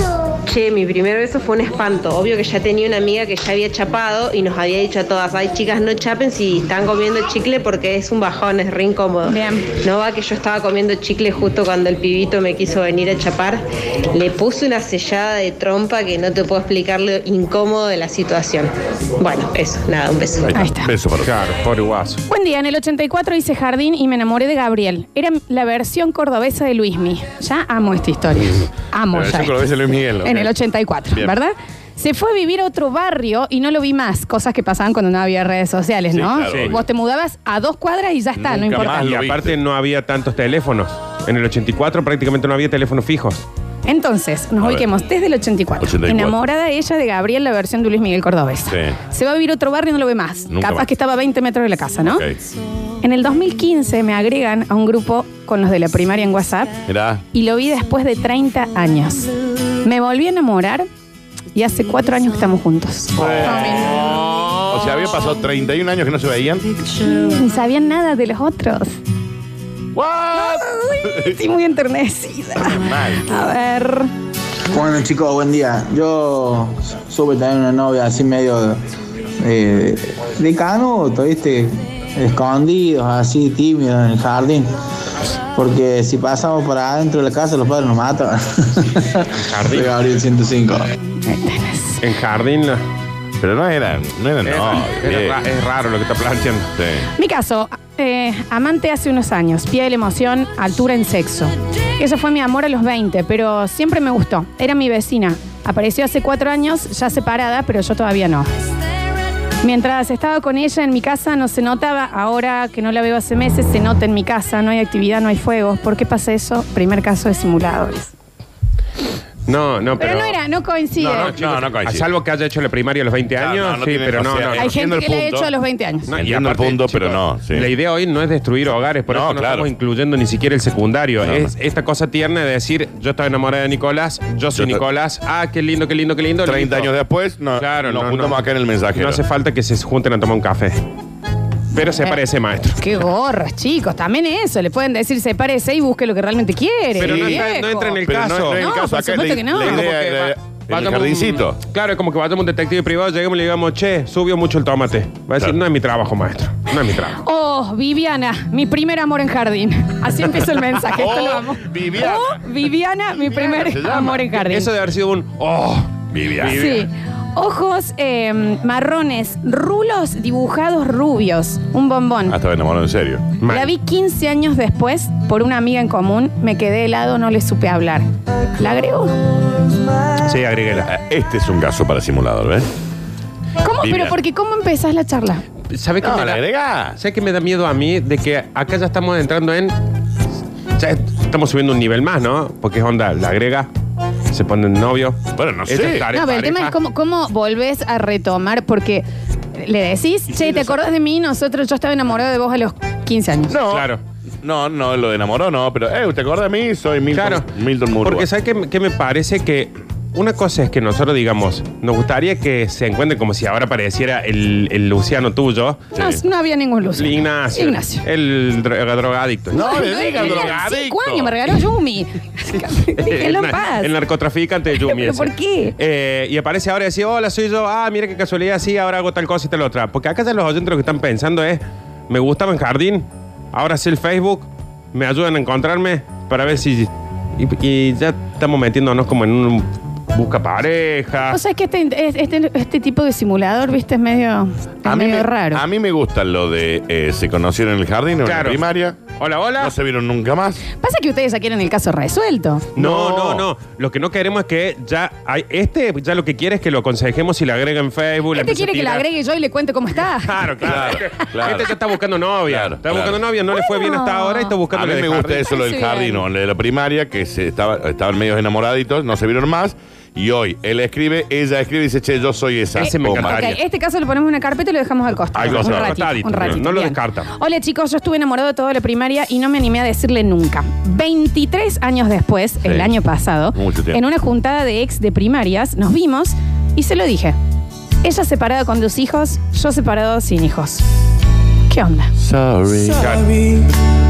Che, mi primer beso fue un espanto. Obvio que ya tenía una amiga que ya había chapado y nos había dicho a todas, ay chicas, no chapen si están comiendo chicle porque es un bajón, es re incómodo. Bien. No va que yo estaba comiendo chicle justo cuando el pibito me quiso venir a chapar. Le puse una sellada de trompa que no te puedo explicar lo incómodo de la situación. Bueno, eso, nada, un beso. Ahí está. Beso para Claro, pobre guaso. Buen día, en el 84 hice jardín y me enamoré de Gabriel. Era la versión cordobesa de Luismi. Ya amo esta historia. Amo Pero ya. yo esto. creo que es Luis Miguel. ok. En el 84, Bien. ¿verdad? Se fue a vivir a otro barrio y no lo vi más, cosas que pasaban cuando no había redes sociales, Sí, ¿no? claro, obvio. Vos te mudabas a dos cuadras y ya está, no Nunca importa. más Y lo aparte viste. no había tantos teléfonos. En el 84 prácticamente no había teléfonos fijos. Entonces, nos A ver. ubiquemos desde el 84. 84. Enamorada ella de Gabriel, la versión de Luis Miguel Cordobés. Sí. Se va a vivir a otro barrio y no lo ve más. Nunca Capaz más. que estaba a 20 metros de la casa, ¿no? Ok. En el 2015 me agregan a un grupo con los de la primaria en WhatsApp Mirá. y lo vi después de 30 años. Me volví a enamorar y hace cuatro años que estamos juntos. O sea, había pasado 31 años que no se veían. Ni sabían nada de los otros. ¿What? Estoy muy enternecida. Mal. A ver. Bueno chicos, buen día. Yo supe también una novia así medio eh, de canuto, ¿viste? Escondidos, así tímidos en el jardín. Porque si pasamos para adentro de la casa, los padres nos matan. jardín. De Gabriel 105. En jardín no. Pero no eran, no eran Era- novios. era ra- es raro lo que está planteando. Sí. Mi caso, eh, amante hace unos años, piel, emoción, altura en sexo. Eso fue mi amor a los 20, pero siempre me gustó. Era mi vecina. Apareció hace cuatro años, ya separada, pero yo todavía no. Mientras estaba con ella en mi casa no se notaba, ahora que no la veo hace meses se nota en mi casa, no hay actividad, no hay fuegos. ¿Por qué pasa eso? Primer caso de simuladores. No, no, pero. Pero no era, eh. no coincide. No, no, no, no A coincide. salvo que haya hecho la primaria a los 20 Claro, años, no, no sí, tiene- pero o no, sea, no. hay gente entiendo el que le ha punto. hecho a los 20 años. No, y Entiendo el punto, pero no, sí. La idea hoy no es destruir hogares, por No, eso no claro. estamos incluyendo ni siquiera el secundario. No, es esta cosa tierna de decir, yo estaba enamorada de Nicolás, yo soy Yo ta- Nicolás, ah, qué lindo, qué lindo, qué lindo. 30 listo. años después, no, Claro, nos no, juntamos no. acá en el mensaje. No hace falta que se junten a tomar un café. Pero Eh. se parece, maestro. Qué gorros, chicos. También eso. Le pueden decir, sepárese y busque lo que realmente quiere. Pero no, viejo. está- no entra en el Pero no- caso. no es el No, caso. por Acá supuesto la, que no. la Es como idea que era va- el vayamos- jardincito. Claro, es como que vayamos a un detective privado, lleguemos y le digamos, che, subió mucho el tomate. Va a decir, Claro. no es mi trabajo, maestro. No es mi trabajo. Oh, Viviana, mi primer amor en jardín. Así empieza el mensaje. Esto Oh, lo amo. Viviana. Oh, Viviana, mi se primer llama. amor en jardín. Eso debe haber sido un, oh, Viviana. Sí. Ojos eh, marrones, rulos dibujados rubios. Un bombón. Ah, estaba enamorado en serio. mal. La vi 15 años después por una amiga en común. Me quedé helado, no le supe hablar. ¿La agrego? Sí, agréguela. Ah, Este es un caso para simulador, ¿ves? ¿Cómo? Viviana. Pero porque ¿cómo empezás la charla? ¿Sabe qué, No, me Este la da, agregá. ¿Sabe qué me da miedo a mí? De que acá ya estamos entrando en... Ya estamos subiendo un nivel más, ¿no? Porque es onda, la agrega, se ponen novio. Bueno, no Esa sé. Este es tarea No, pero el pareja. tema es cómo, cómo volvés a retomar, porque le decís, che, ¿te acordás de mí? Nosotros, yo estaba enamorado de vos a los 15 años. No. Claro. No, no, lo de enamoró no, pero, eh, ¿te acuerdas de mí? Soy Milton, Claro. Milton Murúa. Porque ¿sabes qué, qué me parece? Que una cosa es que nosotros digamos, nos gustaría que se encuentren como si ahora pareciera el, el Luciano tuyo. No, Sí. no había ningún luz. El Ignacio. Ignacio. El dro- drogadicto. No le Ay, digan tenía drogadicto. cinco años, me regaló Yumi. El, Déjenlo en na- paz. el narcotraficante de Yumi. ¿Pero ese. por qué? Eh, y aparece ahora y dice, hola, soy yo. Ah, mira qué casualidad, sí, ahora hago tal cosa y tal otra. Porque acá ya los oyentes lo que están pensando es, me gustaba en jardín, ahora sí el Facebook, me ayudan a encontrarme para ver si... Y, y ya estamos metiéndonos como en un busca pareja. O sea, es que este, es- este, este tipo de simulador, viste, es medio, es A mí, medio me, raro. a mí me gusta lo de eh, se conocieron en el jardín, en Claro. la primaria. Hola, hola. No se vieron nunca más. Pasa que ustedes ya quieren el caso resuelto. No, no, No. no. Lo que no queremos es que ya. hay- este ya lo que quiere es que lo aconsejemos y le agrega en Facebook. le Este empiece a quiere que le tirar. agregue yo y le cuente cómo está. Claro, claro. Claro, claro. Este ya está buscando novia. Claro, está claro. buscando novia, no le fue bien hasta ahora y está buscando a mí la de me gusta jardín. eso, lo del Parece jardín bien. o lo de la primaria, que se estaba, estaban medios enamoraditos, no se vieron más. Y hoy él escribe, ella escribe y dice, che, yo soy esa. Ese me Oh, encanta. my. Ok, Área. este caso lo ponemos en una carpeta y lo dejamos al costado. Al costado, un ratito, costadito, un ratito, no lo bien. descartamos. Hola chicos, yo estuve enamorado toda la primaria y no me animé a decirle nunca. 23 años después, el año pasado, Mucho tiempo. en una juntada de ex de primarias, nos vimos y se lo dije. Ella separada con dos hijos, yo separado sin hijos. ¿Qué onda? Sorry. Claro.